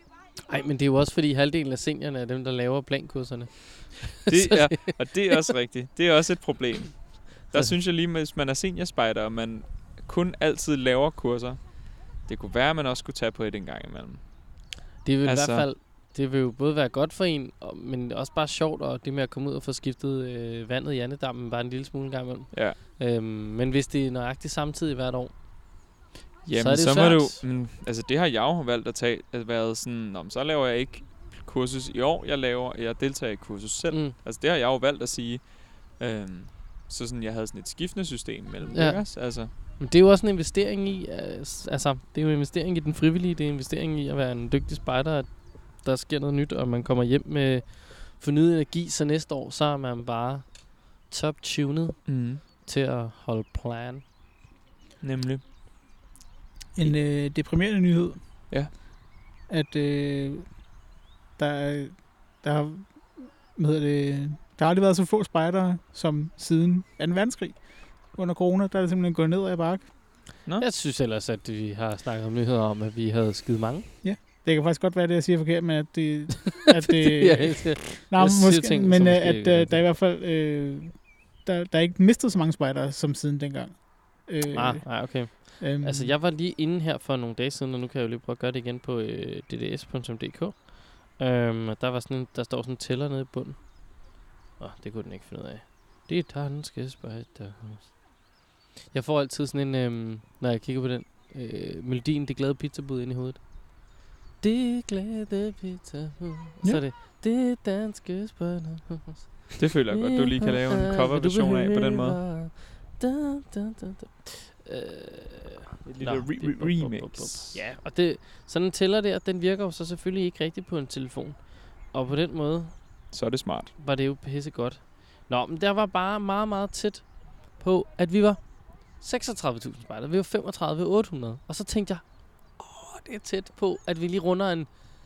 Ej, men det er jo også fordi halvdelen af seniorerne er dem, der laver plankurserne. det Så- er, og det er også rigtigt. Det er også et problem. Der Så- synes jeg lige, hvis man er seniorspejder, og man kun altid laver kurser, det kunne være, at man også skulle tage på et en gang imellem. Det vil altså, Altså- i hvert fald det vil jo både være godt for en, og, men også bare sjovt, og det med at komme ud og få skiftet øh, vandet i andedammen bare en lille smule en gang imellem. Ja. Øhm, men hvis det er nøjagtigt samtidig hvert år, Jamen, Så er det jo så må du, svært. mm, altså det har jeg jo valgt at tage, at være sådan, Nå, men så laver jeg ikke kursus i år, jeg laver, jeg deltager i et kursus selv. mm, Altså det har jeg jo valgt at sige. Øhm, så sådan, jeg havde sådan et skiftende system mellem Ja. ja. os. Altså, men det er jo også en investering i, øh, s- altså det er jo en investering i den frivillige, det er en investering i at være en dygtig spejder, at der sker noget nyt, og man kommer hjem med fornyet energi, så næste år, så er man bare top-tunet mm. til at holde plan. Nemlig. En øh, deprimerende nyhed. Ja. At øh, der, er- der, har- hvad hedder det, der har aldrig været så få spejdere som siden 2. verdenskrig. Under corona, der er det simpelthen gået ned ad bakke. Jeg synes ellers, at vi har snakket om nyheder om, at vi havde skide mange. Det kan faktisk godt være, det jeg siger forkert, men at det... At det, ja, Nej, Jeg siger måske, ting, ting, som men måske øh, at ikke øh, er der er i hvert fald... Øh, der, der er ikke mistet så mange spejdere som siden dengang. Øh, ah, ah, okay. øhm, Altså, jeg var lige inde her for nogle dage siden, og nu kan jeg jo lige prøve at gøre det igen på øh, dds.dk. Øhm, og der, var sådan en, der står sådan en tæller nede i bunden. Åh, det kunne den ikke finde ud af. Det er danske spejderhus. Jeg får altid sådan en, øhm, når jeg kigger på den, øh, melodien Det Glade Pizzabud ind i hovedet. Det glade pizzabud. Ja. Så Ja. er det, det danske spejderhus. Det føler jeg godt, du lige kan lave en coverversion af på den måde. Da, da, da, da. Øh, Et lille nå, re- det- re- bup, bup, bup, remix. bup. Ja, og det, sådan en tæller der, den virker jo så selvfølgelig ikke rigtigt på en telefon. Og på den måde Så er det smart. var det jo pisse godt. Nå, men der var bare meget, meget tæt på, at vi var 36.000 spejder. Vi var 35.800. Og så tænkte jeg, åh, det er tæt på, at vi lige runder en